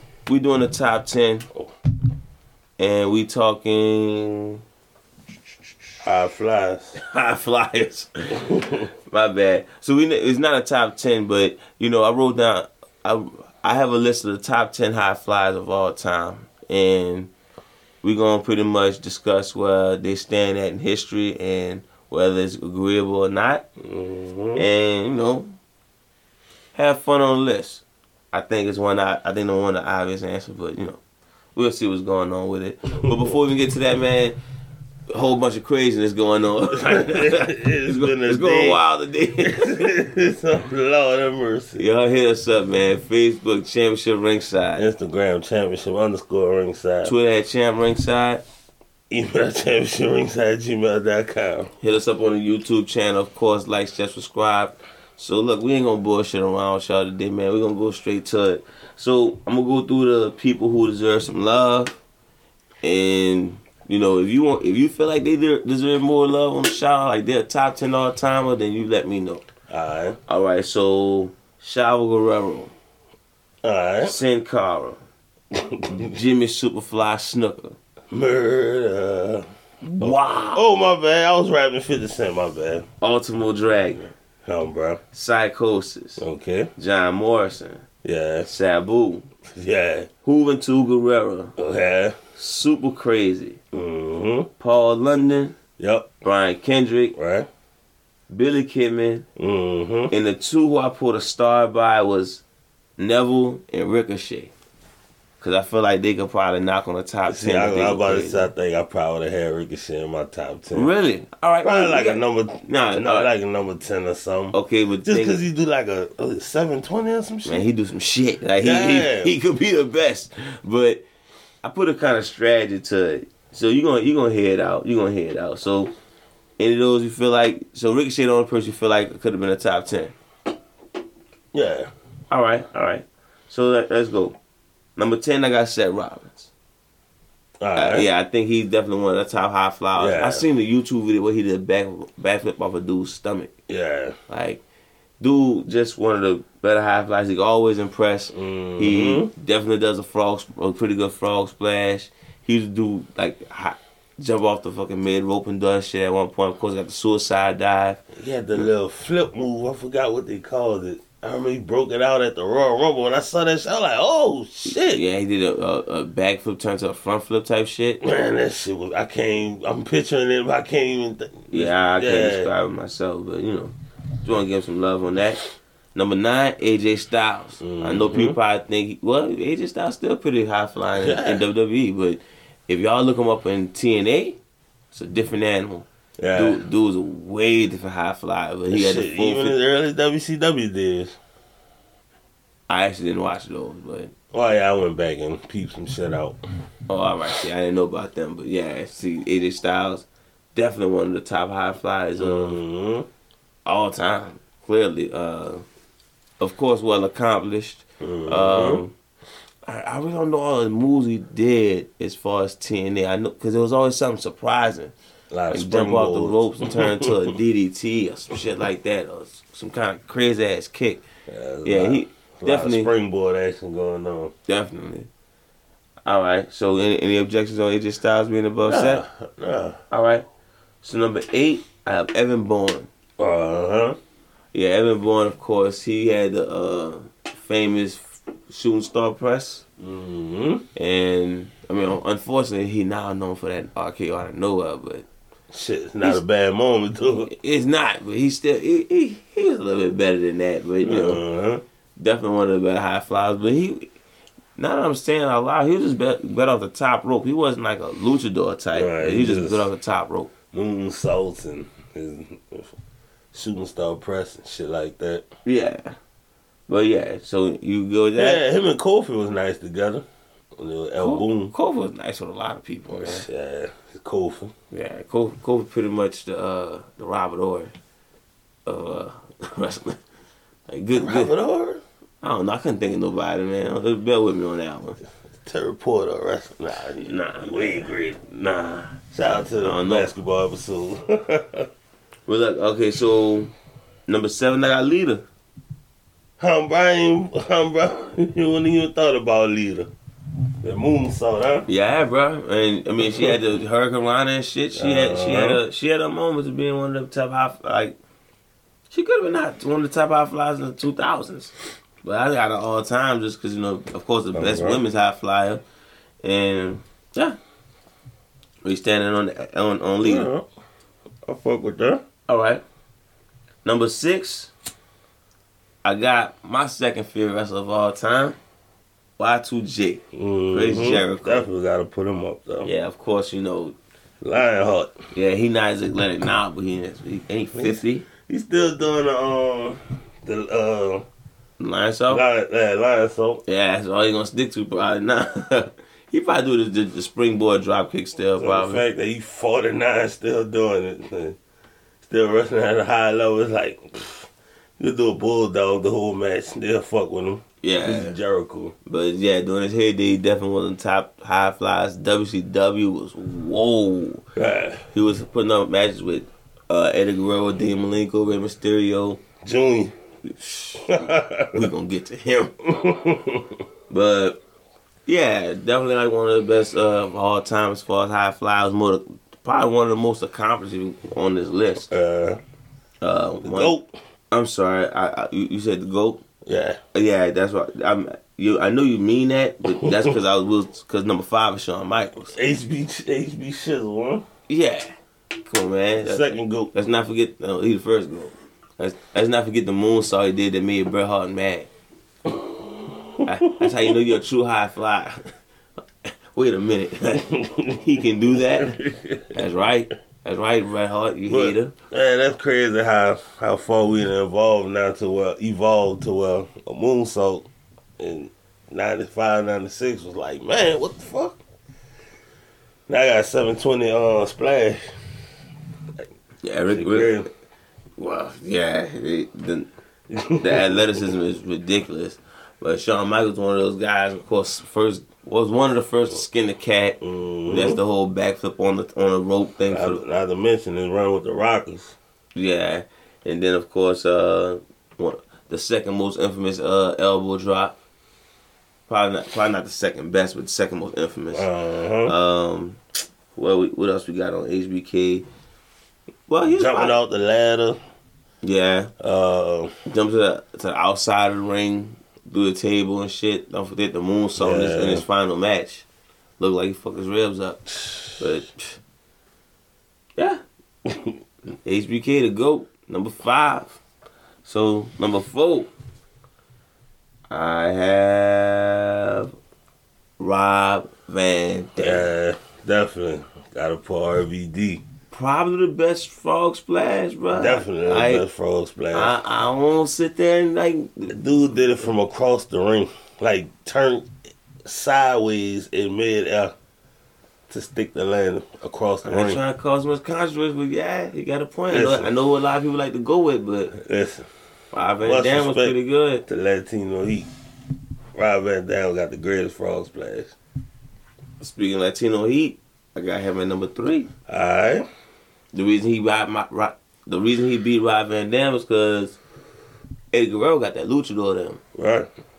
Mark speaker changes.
Speaker 1: we doing the top ten, and we talking.
Speaker 2: High flies.
Speaker 1: high flyers. My bad. So we it's not a top ten, but you know I wrote down I I have a list of the top ten high flyers of all time, and we're gonna pretty much discuss where they stand at in history and whether it's agreeable or not,
Speaker 2: Mm-hmm.
Speaker 1: and you know have fun on the list. I think it's one I I think the one the obvious answer, but you know we'll see what's going on with it. But before we get to that, man. A whole bunch of craziness going on.
Speaker 2: it's
Speaker 1: It's,
Speaker 2: been
Speaker 1: go,
Speaker 2: a
Speaker 1: it's
Speaker 2: day.
Speaker 1: going wild today.
Speaker 2: oh, Lord have mercy.
Speaker 1: Y'all hit us up, man. Facebook Championship Ringside.
Speaker 2: Instagram championship underscore ringside.
Speaker 1: Twitter at Champ Ringside.
Speaker 2: Email championship ringside gmail.com.
Speaker 1: Hit us up on the YouTube channel, of course. Like, share, subscribe. So look, we ain't gonna bullshit around with y'all today, man. We're gonna go straight to it. So I'm gonna go through the people who deserve some love, and you know, if you want, if you feel like they de- deserve more love on the shout, like they're a top ten all timer, then you let me know.
Speaker 2: Alright.
Speaker 1: All right, so Chavo Guerrero.
Speaker 2: Alright.
Speaker 1: Sin Cara, Jimmy Superfly Snooker.
Speaker 2: Murder.
Speaker 1: Wow.
Speaker 2: Oh, my bad. I was rapping 50 Cent, my bad.
Speaker 1: Ultimo Dragon,
Speaker 2: Um, bro.
Speaker 1: Psychosis,
Speaker 2: Okay.
Speaker 1: John Morrison,
Speaker 2: Yeah.
Speaker 1: Sabu,
Speaker 2: Yeah.
Speaker 1: Juventud Guerrero,
Speaker 2: Okay.
Speaker 1: Super Crazy,
Speaker 2: Mm-hmm.
Speaker 1: Paul London,
Speaker 2: Yep.
Speaker 1: Brian Kendrick,
Speaker 2: Right.
Speaker 1: Billy Kidman,
Speaker 2: Mm-hmm.
Speaker 1: and the two who I put a star by was Neville and Ricochet. Cause I feel like they could probably knock on the top
Speaker 2: See,
Speaker 1: ten.
Speaker 2: I,
Speaker 1: if they
Speaker 2: I
Speaker 1: go
Speaker 2: about to
Speaker 1: crazy.
Speaker 2: say I think I probably had Ricochet in my top ten.
Speaker 1: Really? All right.
Speaker 2: Probably
Speaker 1: we
Speaker 2: like a
Speaker 1: got-
Speaker 2: number,
Speaker 1: Nah,
Speaker 2: no,
Speaker 1: uh,
Speaker 2: like a number ten or something.
Speaker 1: Okay, but
Speaker 2: Just
Speaker 1: think-
Speaker 2: because he do like a, a seven twenty or some shit.
Speaker 1: Man, he do some shit. Like he,
Speaker 2: Damn.
Speaker 1: he, he could be the best. But I put a kind of strategy to it. So you gonna you gonna head out. You gonna head out. So any of those you feel like so Ricochet the only person you feel like could have been a top ten.
Speaker 2: yeah,
Speaker 1: All right, all right. So let, let's go. Number ten, I got Seth Rollins.
Speaker 2: all
Speaker 1: Uh,
Speaker 2: right.
Speaker 1: yeah, I think he's definitely one of the top high flyers.
Speaker 2: Yeah.
Speaker 1: I seen the YouTube video where he did a back backflip off a dude's stomach.
Speaker 2: yeah.
Speaker 1: Like dude just one of the better high flies. He always impressed.
Speaker 2: Mm-hmm.
Speaker 1: He definitely does a frog, sp- a pretty good frog splash. He used to do like high, jump off the fucking mid rope and does shit at one point. Of course, got the suicide dive.
Speaker 2: He had the little flip move. I forgot what they called it. I remember he broke it out at the Royal Rumble. When I saw that shit, I was like, oh, shit.
Speaker 1: Yeah, he did a, a, a back flip turn to a front flip type shit.
Speaker 2: Man, that shit was. I can't. I'm picturing it, but I can't even. Th-
Speaker 1: Yeah, I
Speaker 2: Yeah.
Speaker 1: can't describe it myself, but you know, just want to give him some love on that. Number nine, AJ Styles. I know people probably think, he- well, AJ Styles still pretty high flying in- in,
Speaker 2: Yeah.
Speaker 1: WWE, but if y'all look him up in TNA, it's a different animal.
Speaker 2: Yeah.
Speaker 1: Dude, dude's a way different high flyer, but he had
Speaker 2: shit,
Speaker 1: the full.
Speaker 2: even his
Speaker 1: fif-
Speaker 2: early WCW days.
Speaker 1: I actually didn't watch those, but
Speaker 2: Oh yeah, I went back and peeped some shit out.
Speaker 1: oh, all right, see, I didn't know about them, but yeah, see, AJ Styles, definitely one of the top high flyers. Um,
Speaker 2: hmm
Speaker 1: all time. Clearly, uh, of course, well accomplished.
Speaker 2: Mm-hmm.
Speaker 1: Um, I, I really don't know all the moves he did as far as TNA. I know because there was always something surprising.
Speaker 2: A lot of
Speaker 1: Like jump off the
Speaker 2: Uh, springboards.
Speaker 1: ropes and turn into a DDT or some shit like that or s- some kind of crazy ass kick.
Speaker 2: there's a
Speaker 1: Yeah,
Speaker 2: lot-
Speaker 1: he
Speaker 2: a lot of
Speaker 1: definitely,
Speaker 2: springboard action going on.
Speaker 1: definitely. All right. So, any, any objections on AJ Styles being above set?
Speaker 2: Nah.
Speaker 1: All right. So number eight, I have Evan Bourne.
Speaker 2: Uh huh.
Speaker 1: Yeah, Evan Bourne, of course, he had the uh, famous shooting star press,
Speaker 2: hmm
Speaker 1: and I mean, unfortunately, he now known for that RKO out of nowhere, but
Speaker 2: Shit, it's not
Speaker 1: He's-
Speaker 2: a bad moment to
Speaker 1: it's not. But he still, he, he, he was a little bit better than that, but you
Speaker 2: it.
Speaker 1: know,
Speaker 2: Uh-huh.
Speaker 1: definitely one of the better high flyers. But he, now that I'm saying out loud, he was just bet, bet off the top rope. He wasn't like a luchador type.
Speaker 2: Right,
Speaker 1: he
Speaker 2: he
Speaker 1: just
Speaker 2: just-
Speaker 1: bet off the top rope.
Speaker 2: Moon salts and his shooting star press and shit like that.
Speaker 1: Yeah, but yeah. So you go with
Speaker 2: Yeah,
Speaker 1: that.
Speaker 2: him and Kofi was nice together. Little El
Speaker 1: Cole,
Speaker 2: Boom.
Speaker 1: Cole was nice with a lot of people, man.
Speaker 2: Yeah, Kofi.
Speaker 1: Yeah, Kobe, Kobe pretty much the uh, the Robert Orr of uh, wrestling. Like good,
Speaker 2: Robert
Speaker 1: good.
Speaker 2: Orr?
Speaker 1: I don't know. I couldn't think of nobody, man. Bear with me on that one.
Speaker 2: Terry Porter or wrestling. Nah, you-
Speaker 1: Nah,
Speaker 2: you ain't great.
Speaker 1: Nah.
Speaker 2: Shout out to
Speaker 1: I
Speaker 2: the
Speaker 1: don't know.
Speaker 2: basketball episode.
Speaker 1: Well, look, okay, so number seven, I got Lita.
Speaker 2: Hum Brian, hum Brian, you wouldn't even thought about leader. The moonsault, huh?
Speaker 1: Yeah, bro. And I mean, she had the Hurricane Rana and shit. She had she had
Speaker 2: Uh-huh.
Speaker 1: a she had a moment of being one of the top high like. She could have been not one of the top high flyers in the two thousands, but I got her all time just because you know, of course, the best
Speaker 2: Uh-huh.
Speaker 1: women's high flyer, and yeah, we standing on on on leader.
Speaker 2: Yeah. I fuck with that.
Speaker 1: All right, number six. I got my second favorite wrestler of all time, Y two J. Chris
Speaker 2: Mhm.
Speaker 1: Jericho.
Speaker 2: Definitely gotta put him up though.
Speaker 1: Yeah, of course, you know
Speaker 2: Lionheart.
Speaker 1: Yeah, he not as athletic now, but he is. He ain't fifty.
Speaker 2: He's still doing the um the uh
Speaker 1: Line so
Speaker 2: lion, that lion salt.
Speaker 1: yeah, that's all he gonna stick to probably now. he probably do the, the, the springboard drop kick still
Speaker 2: So the
Speaker 1: probably.
Speaker 2: fact that he's forty nine still doing it, man. still wrestling at a high level, it's like pfft, you do a bulldog the whole match, still fuck with him. This
Speaker 1: Yeah,
Speaker 2: is Jericho.
Speaker 1: but yeah, during his heyday, he definitely one of the top high flies. WCW was whoa.
Speaker 2: Yeah.
Speaker 1: He was putting up matches with uh, Eddie Guerrero, Dean Malenko, Rey Mysterio.
Speaker 2: Junior.
Speaker 1: we gonna get to him. but yeah, definitely like one of the best uh, of all time as far as high flyers. More probably one of the most accomplished on this list.
Speaker 2: Uh,
Speaker 1: Uh, one-
Speaker 2: nope.
Speaker 1: I'm sorry, I, I you you said the goat.
Speaker 2: Yeah.
Speaker 1: Yeah, that's right. I'm you. I know you mean that, but that's because I was because number five is Shawn Michaels.
Speaker 2: HB HB Shizzle,
Speaker 1: Yeah, come on, man.
Speaker 2: huh? Second goat.
Speaker 1: Let's not forget. No, he the first goal. Let's, let's not forget the moonsault he did that made Bret Hart mad. I- that's how you know you're a true high flyer. Wait a minute, he can do that. That's right. That's right, Bret Hart. You
Speaker 2: But,
Speaker 1: hater.
Speaker 2: Man, that's crazy how how far we done evolved now to well evolved to well a moonsault in 95, 96 was like, man, what the fuck? Now I got seven twenty uh splash.
Speaker 1: Yeah, Rick.
Speaker 2: Yeah.
Speaker 1: Rick well, yeah. it- the, the athleticism is ridiculous. But Shawn Michaels, one of those guys, of course, first was one of the first to skin the cat.
Speaker 2: Mm-hmm.
Speaker 1: That's the whole backflip on the on the rope thing for the,
Speaker 2: Not, not to mention his run with the Rockers.
Speaker 1: Yeah, and then of course, uh, One, the second most infamous uh, elbow drop. Probably not, probably not the second best, but the second most infamous.
Speaker 2: Uh-huh.
Speaker 1: Um, well, we, what else we got on HBK? Well, he was
Speaker 2: Jumping
Speaker 1: probably-
Speaker 2: out the ladder.
Speaker 1: Yeah,
Speaker 2: Uh,
Speaker 1: jumped to the, to the outside of the ring, through the table and shit. Don't forget the moonsault in, his, in his
Speaker 2: Yeah.
Speaker 1: final match. Looked like he fucked his ribs up, but yeah, HBK the goat number five. So number four, I have Rob Van Dam.
Speaker 2: yeah, definitely. Got to pull RVD.
Speaker 1: Probably the best frog splash, bro.
Speaker 2: Definitely the
Speaker 1: I,
Speaker 2: best frog splash.
Speaker 1: I, I won't sit there and like
Speaker 2: Dude did it from across the ring, like turned sideways in mid air to stick the land across the
Speaker 1: I'm not
Speaker 2: ring.
Speaker 1: trying to cause much controversy, but yeah, he got a point. I know,
Speaker 2: Listen.
Speaker 1: I know a lot of people like to go with, but
Speaker 2: Listen,
Speaker 1: Rob Van
Speaker 2: Much
Speaker 1: Dam was
Speaker 2: respect.
Speaker 1: pretty good.
Speaker 2: the Latino Heat. Rob Van Dam got the greatest frog splash.
Speaker 1: Speaking of Latino Heat, I got him at number three.
Speaker 2: All right.
Speaker 1: The reason he robbed my Rob, the reason he beat Rob Van Dam was because Eddie Guerrero got that luchador to him.
Speaker 2: Right.